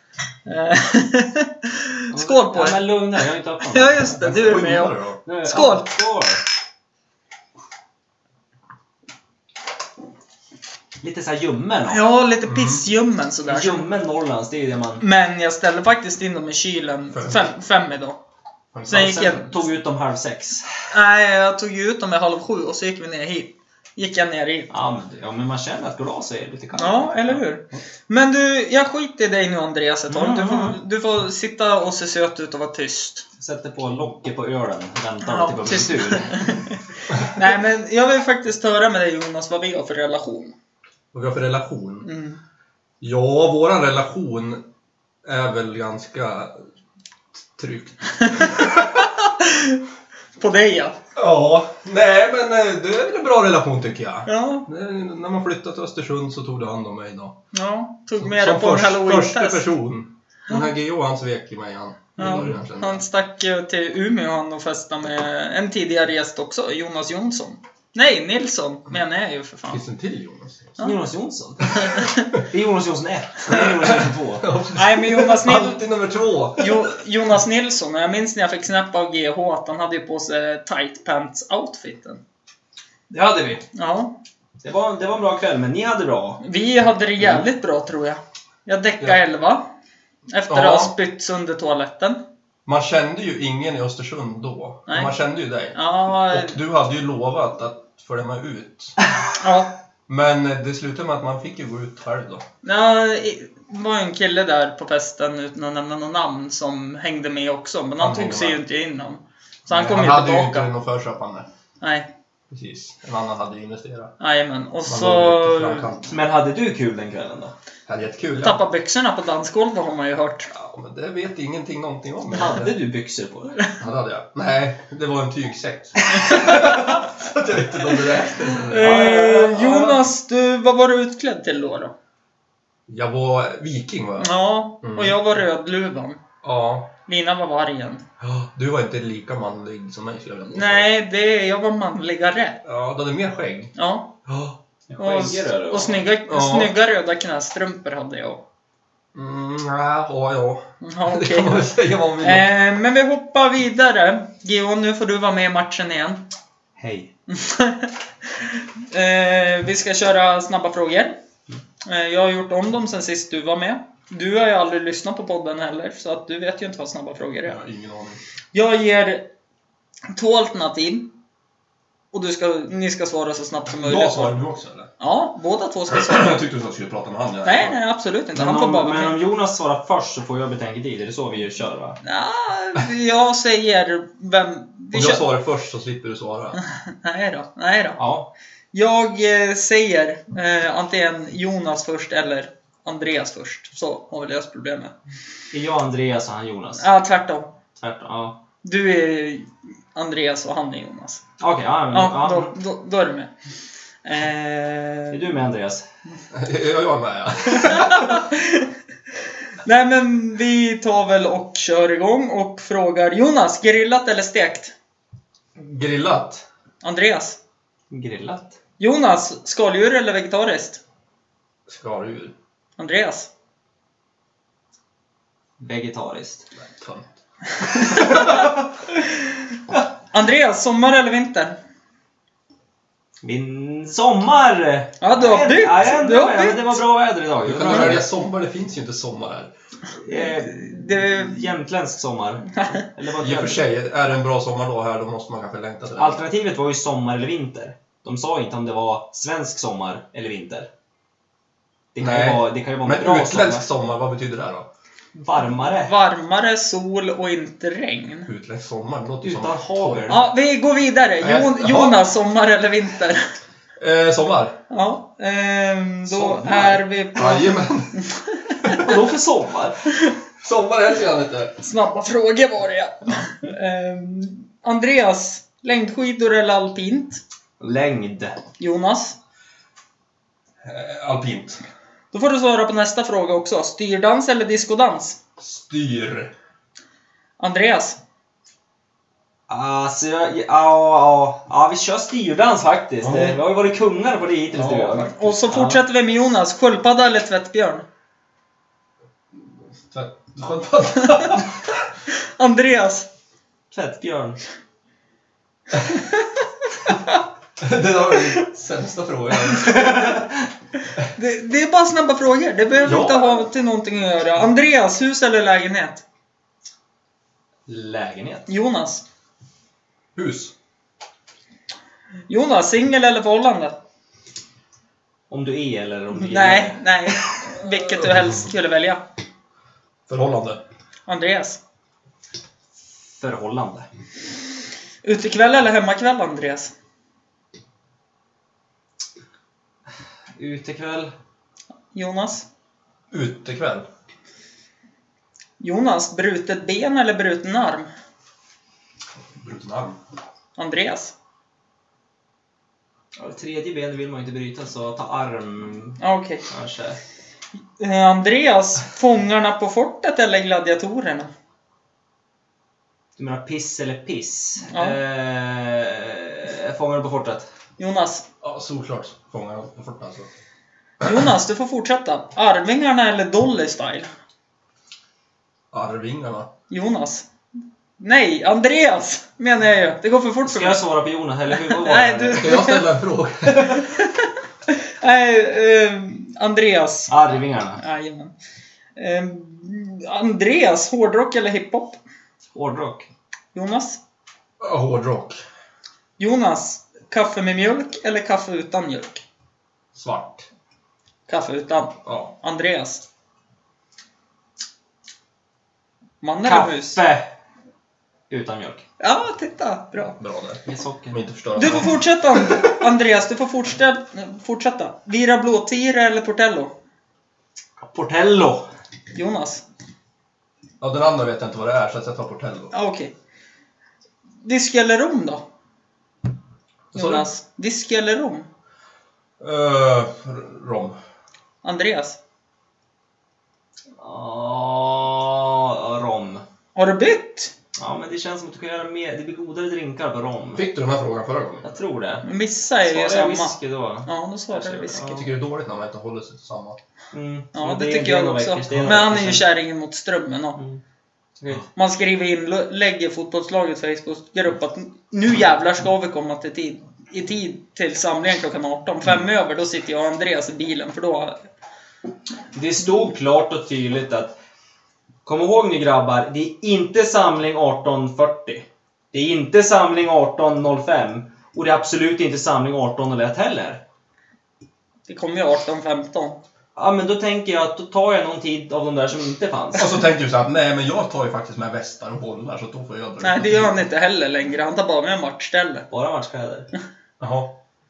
Eh, Skål på ja, Men er! lugna jag har inte öppnat Ja, den. just det, du är med. Undrar och- då. Nu- Skål! Ja, skål! Lite såhär ljummen. Ja. Ja, lite Mm. pissljummen sådär. Ljummen Norrlands, det är ju det man... Men jag ställde faktiskt in dem i kylen Fem. fem, fem idag. Har ni Sen gick satt jag- sen? Tog ut dem halv sex. Nej, jag tog ju ut dem i halv sju och så gick vi ner hit. Gick jag ner hit. Ja men, ja, men man känner att glaset är lite kallt. Ja, eller hur? Men du, jag skiter i dig nu Andreas ett tag. Du Mm. får, du får sitta och se söt ut och vara tyst. Sätter på locket på ölen. Väntar Ja, till på tyst. min tur. Nej men jag vill faktiskt höra med dig Jonas vad vi har för relation. Vad vi har för relation? Mm. Ja, våran relation är väl ganska tryggt. På dig ja. Ja, nej men eh, det är väl en bra relation tycker jag. Ja, Eh, När man flyttade till Östersund så tog du hand om mig då. ja. tog Som- med som dig på en först- Första halloween-fest. person. Den här Geo han svek ju mig han. I Ja, början, kände jag. han stack ju till Umeå han och festade med en tidigare gäst också, Jonas Jonsson. Nej, Nilsson menar jag ju för fan. Finns det en till Jonas? Jonas Jonsson. Det är Jonas Jonsson 1. Det är Jonas Jonsson 2. Nej men Jonas, Nil- Alltid nummer två! jo, Jonas Nilsson, jag minns när jag fick snap av GH att han hade ju på sig tight pants outfiten. Det hade vi. Ja, Det var, det var en bra kväll, men ni hade bra. vi hade det jävligt bra tror jag. Jag däckade Ja. 11 efter att Ja. ha spytt sönder toaletten. Man kände ju ingen i Östersund då. Nej. Men Man kände ju dig. Ja, Och du hade ju lovat att följa med ut. ja. Men det slutade med att man fick ju gå ut själv då. Ja, i- det var ju en kille där på festen, utan att nämna något namn, som hängde med också. Men han, Han tog hängde sig ju med. inte in honom. Så han kom Eh, han ju hade ju tillbaka. inte något förköpande. Nej, Precis. En annan hade ju investerat. jajamän. Och Man så låg lite i framkant. Men hade du kul den kvällen då? Det hade jättekul. Ja. tappa byxorna på dansgolvet har man ju hört. ja, men det vet ingenting någonting om. Hade du byxor på dig? Ja, det hade jag. Nej, det var en tygsäck. så att jag vet inte om det räknas. Eh, Jonas, du, vad var du utklädd till då? då? Jag var viking var jag. Ja, Mm. och jag var Rödluvan. Ja. Lina var vargen. Ja, du var inte lika manlig som mig skulle jag vilja påstå. Nej, det, jag var manligare. Ja, du hade mer skägg. Ja. Ja. Och, Skäggigare då? och snygga, Ja. snygga röda knästrumpor hade jag. Mm, ja, ja, ja. Ja, Det okej. kan man väl säga vad man vill. eh, men vi hoppar vidare. Geo, nu får du vara med i matchen igen. Hej. eh, vi ska köra snabba frågor. Eh, jag har gjort om dem sen sist du var med. Du har ju aldrig lyssnat på podden heller, så att du vet ju inte vad snabba frågor Jag är. har ingen aning. Jag ger två alternativ. Och du ska, ni ska svara så snabbt som möjligt. Jag svarade du också eller? Ja, båda två ska svara. Jag tyckte du skulle prata med han. jag- nej, nej, absolut inte. Han Men får om, bara vara men med. om Jonas svarar först så får jag betänketid. Är det så vi kör va? Ja, jag säger vem... Om Vi jag kör- svarar först så slipper du svara. Nej då, nej då. Ja. Jag eh, säger eh, antingen Jonas först eller Andreas först. Så har vi löst problemet. Det är jag Andreas och han Jonas. Ja, tvärtom. Tvärtom. Ja. Du är Andreas och han är Jonas. Okej, ja, men, Ja, Mm, ja. då, då, då är du med. Är Eh, du med Andreas? jag jag är med ja. nej men vi tar väl och kör igång och frågar Jonas, grillat eller stekt? Grillat. Andreas? Grillat? Jonas, skaldjur eller vegetariskt? Skaldjur. Andreas? Vegetariskt? Nej, Tönt. Andreas, sommar eller vinter? Min sommar! Ja, du har bytt! Ja, jag ändrar Du har mig, men bytt! Det var bra väder idag. Du kan välja sommar, det finns ju inte sommar här. Eh, Det, Jämtländsk sommar. Eller vad I och för sig, är det en bra sommardag här då måste man kanske längta till den. Alternativet var ju sommar eller vinter. De sa inte om det var svensk sommar eller vinter. Det kan, ju Nej. vara, det kan ju vara en Men bra utländsk sommar. sommar, vad betyder det här då? Varmare. varmare, sol och inte regn. Utländsk sommar, det låter ju som... Utan hagel. Ja, vi går vidare. Nej, Jon, ja. Jonas, sommar eller vinter? Eh, sommar! Ja, ehm, då Sommar. är vi på Jajamän! Vadå för sommar? Sommar älskar jag inte! snabba frågor var det. Ehm, Andreas, längdskidor eller alpint? Längd. Jonas? Eh, alpint. Då får du svara på nästa fråga också. Styrdans eller diskodans? Styr. Andreas? Alltså, jag, ja, ja, ja, vi kör styrdans faktiskt. Ja. Vi har ju varit kungar på det hittills Ja, du och jag. faktiskt. Och så Ja. fortsätter vi med Jonas. Sköldpadda eller tvättbjörn? Tvätt- Sköldpadda. Andreas? Tvättbjörn. Det var den sämsta frågan. Det, det är bara snabba frågor. Det behöver Ja. inte ha till någonting att göra. Andreas, hus eller lägenhet? Lägenhet. Jonas? Hus. Jonas, singel eller förhållande? Om du är eller om du gillar Nej, det. nej. Vilket du helst skulle välja. Förhållande. Andreas. Förhållande. Utekväll eller hemmakväll, Andreas? Utekväll. Jonas? Utekväll. Jonas, brutet ben eller bruten arm? Bruten arm. Andreas? Ja, det tredje benet vill man ju inte bryta så ta arm Ja, Okej. kanske. Eh, Andreas, Fångarna på fortet eller Gladiatorerna? Du menar piss eller piss? Ja. Eh, fångarna på fortet. Jonas? Ja, solklart. Fångarna på fortet alltså. Jonas, du får fortsätta. Arvingarna eller Dolly Style? Arvingarna. Jonas? Nej, Andreas menar jag ju. Det går för fort för Ska mig. jag svara på Jonas eller hur var det? Nej, du... Ska jag ställa en fråga? Nej, eh, Andreas. Arvingarna. Jajamän. Eh, Andreas, hårdrock eller hiphop? Hårdrock. Jonas? Ja, Hårdrock. Jonas, kaffe med mjölk eller kaffe utan mjölk? Svart. Kaffe utan. Ja. Andreas? Man eller mus? Kaffe. Utan mjölk. Ja, titta! Bra. Bra där. Med Om socker. inte förstöra. Du får fortsätta And- Andreas, du får fortsätta. fortsätta. Vira blåtira eller portello? Portello. Jonas? Ja, den andra vet jag inte vad det är så att jag tar Portello. Ja, okej. Disk eller rom då? Vad sa du? Jonas? Disk eller rom? Eh, rom. Andreas? Ah, rom. Har du bytt? Ja, men det känns som att du kan göra mer. Det blir godare drinkar på rom. Fick du den här frågan förra gången? Jag tror det. Missa är ju Svarar jag samma. whisky då? Ja, då svarar du whisky. Ja. Jag tycker det är dåligt när man inte håller sig till samma. Mm. Ja, Men det är- tycker är nog jag också. veckors- det är nog Men han är ju veckors- kärringen mot strömmen. och Mm. Okej. Man skriver in, lägger fotbollslagets Facebookgrupp att nu jävlar ska vi komma till tid, i tid till samlingen klockan 18. Fem Mm. över, då sitter jag och Andreas i bilen för då... Det stod klart och tydligt att Kom ihåg nu grabbar, det är inte samling 1840. Det är inte samling 1805. Och det är absolut inte samling 1801 heller. Det kommer ju 18.15. Ja, men då tänker jag att då tar jag någon tid av de där som inte fanns. Och Alltså- så tänkte du så här, att nej men jag tar ju faktiskt med västar och bollar så då får jag dra Nej, det gör han inte heller längre. Han tar bara med matchställe. Bara matchkläder. Jaha. Ja,